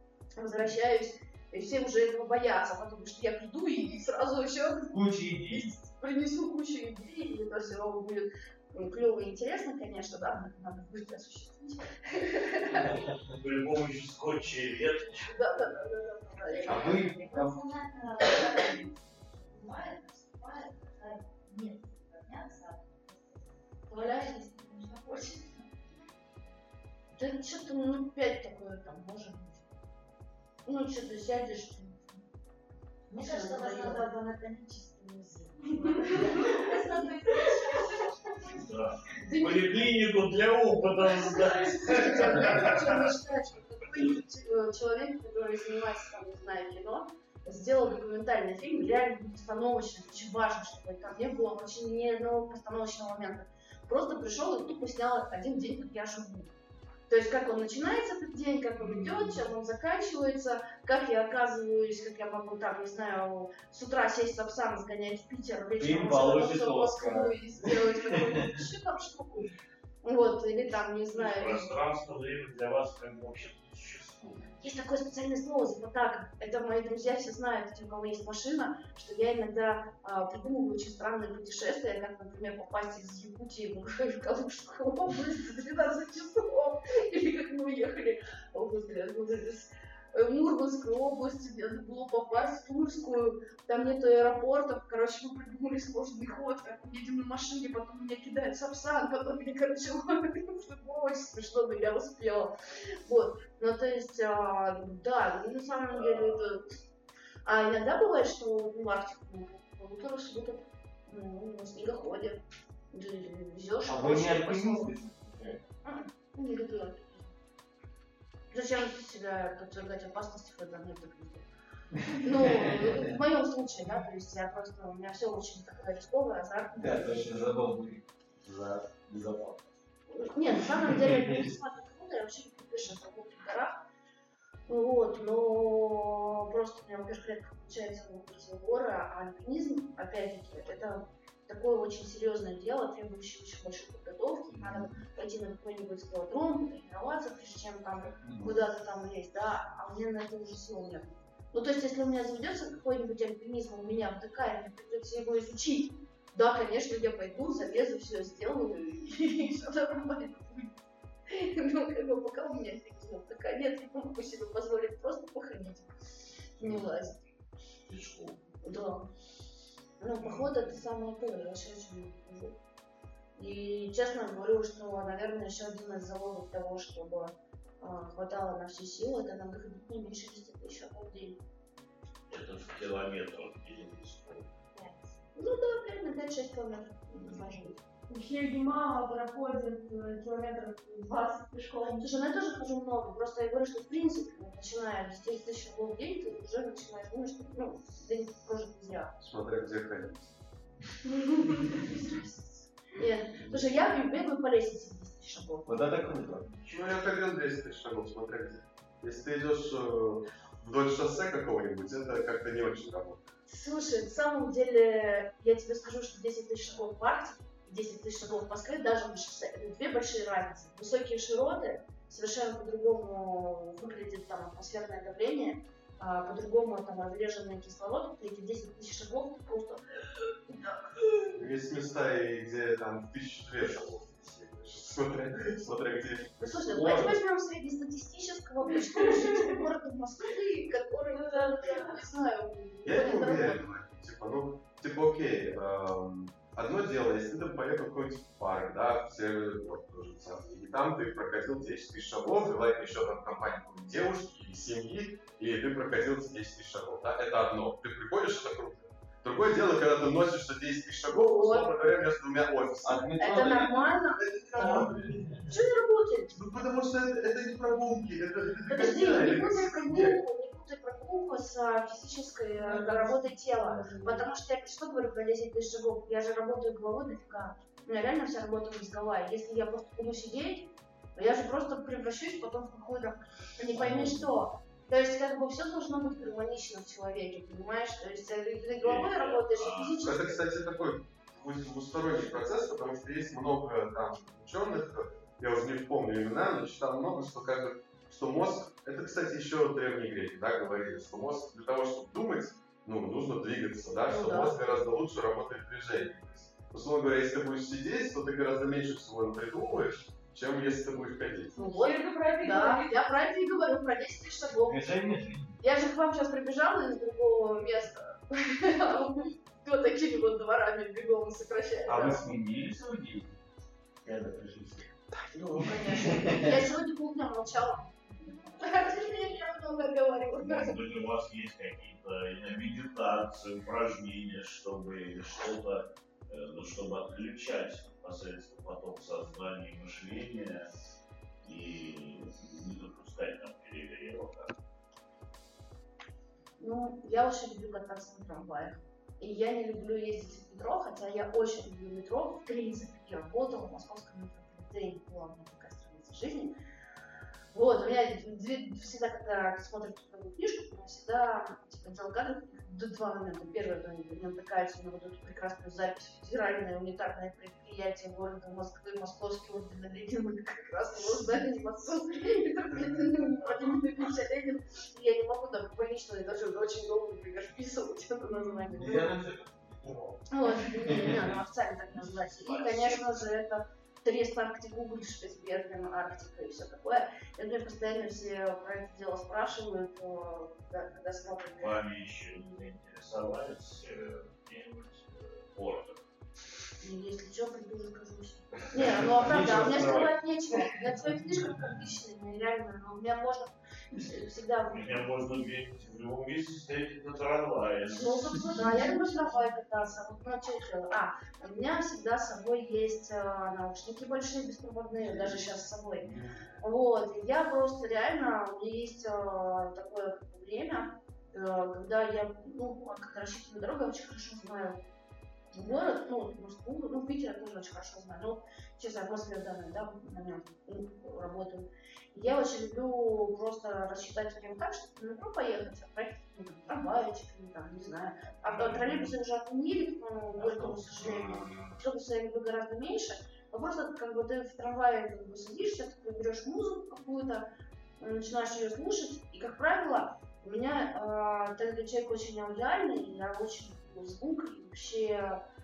возвращаюсь, и все уже этого боятся, потому что я приду и сразу еще Куча идей. принесу кучу идей, и это все будет клево и интересно, конечно, да, надо будет осуществить. При помощи скотча и веточек. Да, да, да, да, да. А вы там нет нужно хочется. Да что-то ну пять такое там может быть. Ну, что-то сядешь, Мне Всё, кажется, вас надо в анатомический музей. Да. Поликлинику для опыта сдать. Мне что э, человек, который занимается, там, не знаю, кино, сделал документальный фильм, реально постановочный, очень важно, чтобы там не было вообще ни одного постановочного момента. Просто пришел и тупо снял один день, как я живу. То есть, как он начинается этот день, как он идет, чем он заканчивается, как я оказываюсь, как я могу там, не знаю, с утра сесть в Сапсан, сгонять в Питер, вечером в. Москву и сделать какую-нибудь еще там штуку. Вот, или там, не знаю, Пространство, время для вас как бы вообще существует. Есть такое специальное слово запотака. Это мои друзья все знают, у кого есть машина, что я иногда а, придумываю очень странные путешествия, как, например, попасть из Якутии в Калужскую область за 12 часов. Или как мы уехали о, господи, с- э, Мурманскую область, надо было попасть в Тульскую, там нет аэропортов, короче, мы придумали сложный ход, как мы едем на машине, потом меня кидают Сапсан, потом меня, короче, ловят. Это было очень смешно, но я успела. Вот. Ну, то есть, а, да, на самом деле это... А иногда бывает, что в Арктику полутора суток ну, на снегоходе везешь. А вы не альпинист? Не люблю альпинизм. Зачем себя подвергать опасности, когда нет альпинизма? Ну, в моем случае, да, то есть я просто, у меня все очень такое рисковое, азартное. Да, точно забыл бы за безопасность. Нет, на самом деле альпинизм это круто, я вообще люблю пешие прогулки в горах. Вот, но просто у меня, во-первых, редко получается выбраться в горы, а альпинизм, опять-таки, это такое очень серьезное дело, требующее очень большой подготовки. Надо пойти на какой-нибудь скалодром, тренироваться, прежде чем там куда-то там лезть, да, а у меня на это уже сил нет. Ну, то есть, если у меня заведется какой-нибудь альпинизм, у меня втыкает, мне придется его изучить, да, конечно, я пойду, залезу, все сделаю, и все нормально будет. Ну, как бы пока у меня альпинизма такая нет, я могу себе позволить просто походить, не лазить. Пешком. Да. Ну, поход это самое то, я сейчас очень хожу. И честно говорю, что, наверное, еще один из залогов того, чтобы а, хватало на все силы, это надо ходить не меньше 10 тысяч шагов в день. Это в километрах единиц. Ну да, примерно 5-6 километров должно быть. Хельги мало проходит э, километров 20 пешком. Слушай, ну я тоже хожу много, просто я говорю, что в принципе, начиная с 10 тысяч шагов в день, ты уже начинаешь думать, что ну, день прожит зря. Смотря где ходить. Нет, слушай, я бегаю по лестнице 10 тысяч шагов. Вот это круто. Ну, я ходил 10 тысяч шагов, смотря где. Если ты идешь э, вдоль шоссе какого-нибудь, это как-то не очень работает. Слушай, на самом деле, я тебе скажу, что 10 тысяч шагов в Арктике 10 тысяч шагов в Москве даже на шоссе, две большие разницы. Высокие широты, совершенно по-другому выглядит там атмосферное давление, а по-другому там разреженный кислород, и эти 10 тысяч шагов ты просто... Есть места, где там в тысячу две шагов. Смотря, смотря где. Ну, слушай, давайте возьмем среднестатистического почтового жителя города Москвы, который, не знаю, Я не уверен, типа, ну, типа, окей, эм, одно дело, если ты поехал в какой-нибудь парк, да, в Северный город тоже самое, и там ты проходил 10 тысяч шагов, и лайк еще там какой-нибудь девушки или семьи, и ты проходил эти 10 тысяч шагов, да, это одно. Ты приходишь, это круто. Другое дело, когда ты носишься 10 тысяч шагов, условно говоря, между двумя офисами. Это нормально? Это не работает. Что не работает? Ну, потому что это, это не прогулки, это, это Подожди, не это путай как прогулку, путай прогулку с а, физической а, работой тела. Потому что я что говорю про 10 тысяч шагов? Я же работаю головой дофига. У меня реально вся работа мозговая. Если я просто буду сидеть, я же просто превращусь потом в какую-то не пойми что. То есть как бы все должно быть гармонично в человеке, понимаешь? То есть э, ты, головой работаешь, и физически. Это, кстати, такой дву- двусторонний процесс, потому что есть много там ученых, я уже не помню имена, но читал много, что как бы, что мозг, это, кстати, еще древние греки, да, говорили, что мозг для того, чтобы думать, ну, нужно двигаться, да, Ну что да. мозг гораздо лучше работает в движении. То есть, условно говоря, если ты будешь сидеть, то ты гораздо меньше всего придумываешь, чем если ты будешь ходить. Ну вот, Только про это да, я про это и говорю, про 10 тысяч шагов. Движение. Я же к вам сейчас прибежала из другого места. Вот такими вот дворами бегом сокращаете. А вы сменили? Когда пришли сюда? Ну, конечно. Я сегодня полдня молчала. Много говорю. Может быть, у вас есть какие-то медитации, упражнения, чтобы что-то, э, ну, чтобы отключать посредством поток сознания и мышления и не допускать там перегрева. Ну, я очень люблю кататься на трамваях. И я не люблю ездить в метро, хотя я очень люблю метро. В принципе, я работала в московском метрополитене, была меня такая страница жизни. Вот, у меня две- всегда, когда смотрят какую книжку, у меня всегда типа, делал кадры до два момента. Первое, это они натыкаются на вот эту прекрасную запись Федеральное унитарное предприятие города Москвы, Московский орден Ленина, как раз его здание Московский Ильич Ленин. Я не могу там больничную даже очень долго например, вписывать это название. Я Вот, ну, официально так называется. И, конечно же, это Трест Арктик Уголь, Шпицберген, Арктика и все такое. И мне постоянно все про это дело спрашивают, когда, когда смотрят. Вами еще не э, где-нибудь э. Если что, приду, расскажусь. Не, ну а правда, у меня скрывать нечего. У меня твоя книжка отличная, реально, но у меня можно всегда... Меня можно где-нибудь в любом месте встретить на трамвае. Ну, собственно, да, я люблю с трамвае кататься. Вот, ну, что я? А, у меня всегда с собой есть э, наушники большие, беспроводные, даже сейчас с собой. Вот, и я просто реально, у меня есть э, такое время, э, когда я, ну, как рассчитываю дорогу, я очень хорошо знаю город, ну, Москву, ну, Питер я тоже очень хорошо знаю, ну, честно, в данный да, момент ну, работаю. Я очень люблю просто рассчитать время так, чтобы на метро поехать, а проехать ну, там, трамвайчиками, там, не знаю. А троллейбусы уже отменили, к горькому сожалению. Автобусы я люблю гораздо меньше. Но просто как бы ты в трамвае как бы сидишься, ты берешь музыку какую-то, начинаешь ее слушать, и, как правило, у меня э, так как я человек очень аудиальный, я очень звук, вообще